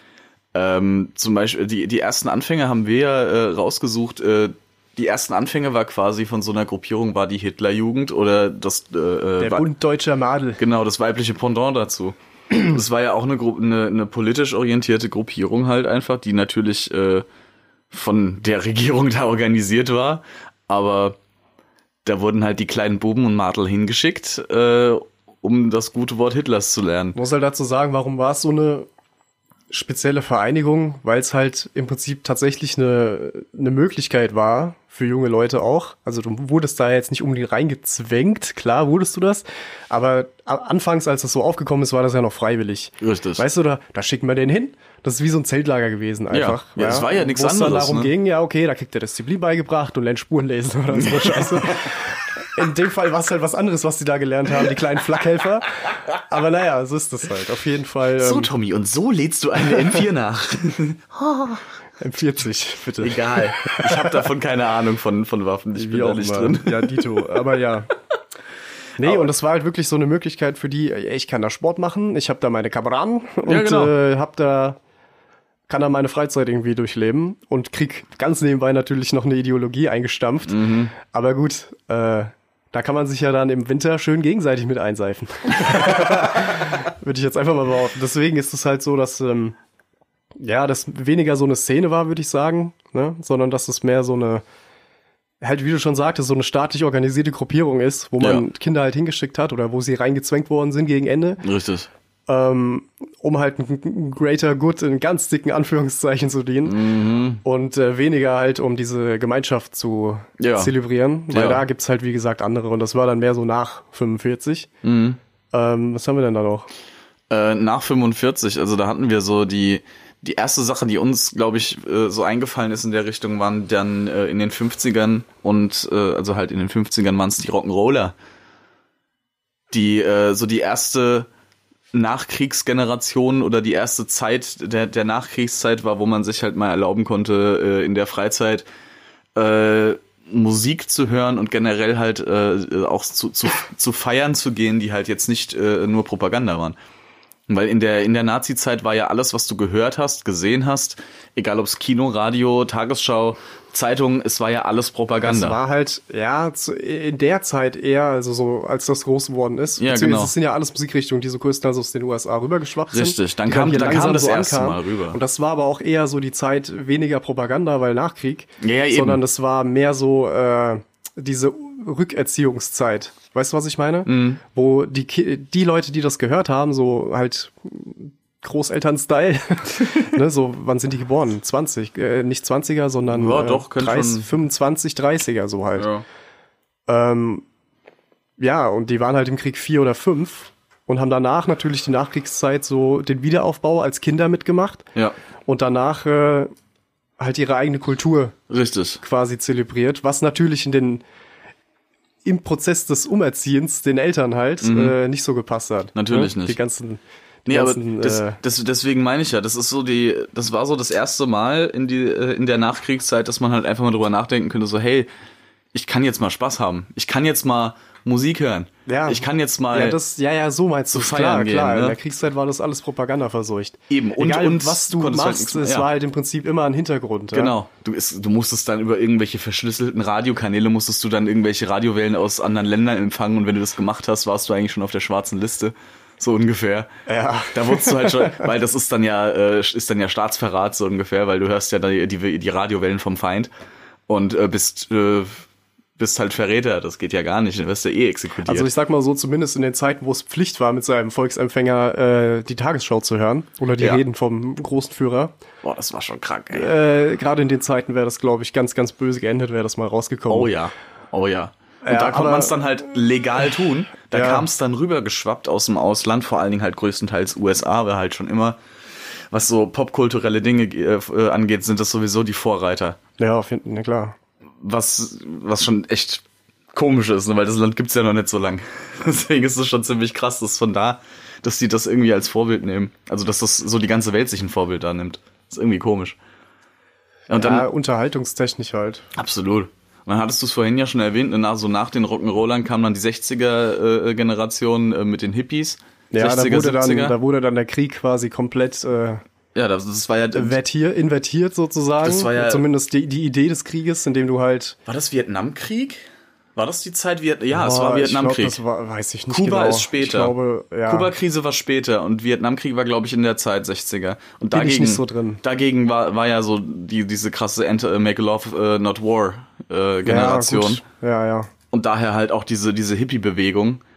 Ähm, zum Beispiel, die, die ersten Anfänge haben wir ja äh, rausgesucht. Äh, die ersten Anfänge war quasi von so einer Gruppierung, war die Hitlerjugend oder das... Äh, Der Bund deutscher Madel. Genau, das weibliche Pendant dazu. Das war ja auch eine, Gru eine, eine politisch orientierte Gruppierung halt einfach, die natürlich äh, von der Regierung da organisiert war. Aber da wurden halt die kleinen Buben und Martel hingeschickt, äh, um das gute Wort Hitlers zu lernen. muss halt dazu sagen, warum war es so eine spezielle Vereinigung? Weil es halt im Prinzip tatsächlich eine, eine Möglichkeit war für junge Leute auch. Also du wurdest da jetzt nicht unbedingt reingezwängt, klar wurdest du das, aber a- anfangs, als das so aufgekommen ist, war das ja noch freiwillig. Richtig. Weißt du, da, da schicken wir den hin. Das ist wie so ein Zeltlager gewesen einfach. ja, das war ja nichts Wo es dann anderes, darum ne? ging, ja okay, da kriegt er Disziplin beigebracht und lernt Spuren lesen oder so Scheiße. In dem Fall war es halt was anderes, was die da gelernt haben, die kleinen Flakhelfer. Aber naja, so ist das halt. Auf jeden Fall So, ähm, Tommy, und so lädst du eine M4 nach. M40, bitte. Egal. Ich habe davon keine Ahnung von, von Waffen. Ich bin da nicht drin. Ja, Dito, aber ja. Nee, und das war halt wirklich so eine Möglichkeit für die, ey, ich kann da Sport machen, ich habe da meine Kamera an und genau. äh, hab da kann da meine Freizeit irgendwie durchleben und krieg ganz nebenbei natürlich noch eine Ideologie eingestampft. Mhm. Aber gut, äh, da kann man sich ja dann im Winter schön gegenseitig mit einseifen. würde ich jetzt einfach mal behaupten. Deswegen ist es halt so, dass ähm, ja, das weniger so eine Szene war, würde ich sagen, ne? sondern dass es mehr so eine halt wie du schon sagtest, so eine staatlich organisierte Gruppierung ist, wo man Ja. Kinder halt hingeschickt hat oder wo sie reingezwängt worden sind gegen Ende, Richtig. ähm, um halt ein- ein Greater Good in ganz dicken Anführungszeichen zu dienen Mhm. und äh, weniger halt, um diese Gemeinschaft zu Ja. zelebrieren, weil Ja. da gibt's halt, Mhm. wie gesagt, andere und das war dann mehr so nach 45. Ähm, was haben wir denn da noch? äh, nach 45. Also da hatten wir so die die erste Sache, die uns, glaube ich, äh, so eingefallen ist in der Richtung, waren dann äh, in den 50ern und äh, also halt in den 50ern waren es die Rock'n'Roller. Die äh, so die erste Nachkriegsgeneration oder die erste Zeit der, der Nachkriegszeit war, wo man sich halt mal erlauben konnte, äh, in der Freizeit äh, Musik zu hören und generell halt äh, auch zu, zu, zu feiern zu gehen, die halt jetzt nicht äh, nur Propaganda waren. Weil in der, in der Nazi-Zeit war ja alles, was du gehört hast, gesehen hast, egal ob's Kino, Radio, Tagesschau, Zeitung, es war ja alles Es Propaganda. war halt, ja, zu, in der Zeit eher, also so, als das groß geworden ist. Ja, Beziehungsweise genau. Es sind ja alles Musikrichtungen, die so größtenteils aus den USA rübergeschwappt sind. Richtig, dann die kam- hier dann kam langsam das erste Mal rüber. Und das war aber auch eher so die Zeit weniger Propaganda, weil Nachkrieg. Ja, ja, eben. Sondern das war mehr so, äh, diese Rückerziehungszeit. Weißt du, was ich meine? Mhm. Wo die, Ki- die Leute, die das gehört haben, so halt Großeltern-Style, ne, so, wann sind die geboren? 20, äh, nicht 20er, sondern Ja, äh, doch, könnte 30, schon- 25, 30er so halt. ja. Ähm, ja, und die waren halt im Krieg vier oder fünf und haben danach natürlich die Nachkriegszeit so den Wiederaufbau als Kinder mitgemacht ja, und danach äh, halt ihre eigene Kultur richtig. quasi zelebriert, was natürlich in den im Prozess des Umerziehens den Eltern halt äh, nicht so gepasst hat. Mhm. Natürlich ne? Die nicht. ganzen, die Nee, aber ganzen das, äh, das, deswegen meine ich ja, das ist so die, das war so das erste Mal in die äh, in der Nachkriegszeit, dass man halt einfach mal drüber nachdenken könnte, so hey, ich kann jetzt mal Spaß haben, ich kann jetzt mal Musik hören, ja, ich kann jetzt mal ja, das, ja, ja, so meinst du, zu klar, feiern gehen, klar. In ne? der Kriegszeit war das alles Propaganda verseucht. Eben, und- Egal, und was du konntest halt machst, nichts mehr, es ja. war halt im Prinzip immer ein Hintergrund. Ja? Genau. Du, ist, du musstest dann über irgendwelche verschlüsselten Radiokanäle, musstest du dann irgendwelche Radiowellen aus anderen Ländern empfangen und wenn du das gemacht hast, warst du eigentlich schon auf der schwarzen Liste. So ungefähr. Ja. Da wurdest du halt schon, weil das ist dann ja, äh, ist dann ja Staatsverrat so ungefähr, weil du hörst ja die, die, die Radiowellen vom Feind und äh, bist, äh, bist halt Verräter. Das geht ja gar nicht. Dann wirst du eh exekutiert. Also ich sag mal so, zumindest in den Zeiten, wo es Pflicht war, mit seinem Volksempfänger äh, die Tagesschau zu hören oder die Ja. Reden vom großen Führer, Boah, das war schon krank, ey. äh, gerade in den Zeiten wäre das, glaube ich, ganz, ganz böse geendet, wäre das mal rausgekommen. Oh ja, oh ja. Und Ja, da konnte aber- man es dann halt legal tun. Da Ja. kam es dann rübergeschwappt aus dem Ausland, vor allen Dingen halt größtenteils USA, weil halt schon immer, was so popkulturelle Dinge äh, angeht, sind das sowieso die Vorreiter. Ja, auf jeden Fall, klar. Was, was schon echt komisch ist, ne? weil das Land gibt's ja noch nicht so lang. Deswegen ist es schon ziemlich krass, dass von da, dass die das irgendwie als Vorbild nehmen. Also, dass das so die ganze Welt sich ein Vorbild da nimmt. Ist irgendwie komisch. Ja, Und ja, unterhaltungstechnisch halt. Absolut. Und dann hattest du es vorhin ja schon erwähnt, ne, nach, so nach den Rock'n'Rollern kam dann die 60er-Generation äh, mit den Hippies. Ja, 60er, da wurde, dann, 70er. da wurde dann der Krieg quasi komplett äh, ja, das, das war ja. vertier, invertiert sozusagen. Das war ja- Zumindest die, die Idee des Krieges, indem du halt... War das Vietnamkrieg? War Ah, das die Zeit Viet Ja, es Boah, war Vietnamkrieg. Oh, Ich glaub, das war, weiß ich nicht Kuba genau. ist später. Ich glaube, ja. Kuba-Krise war später und Vietnamkrieg war, glaube ich, in der Zeit 60er. Und Bin ich dagegen, nicht so drin. dagegen war, war ja so die, diese krasse Enter, äh, Make Love, äh, Not War-Generation. Ja, gut. ja, ja. und daher halt auch diese, diese Hippie-Bewegung.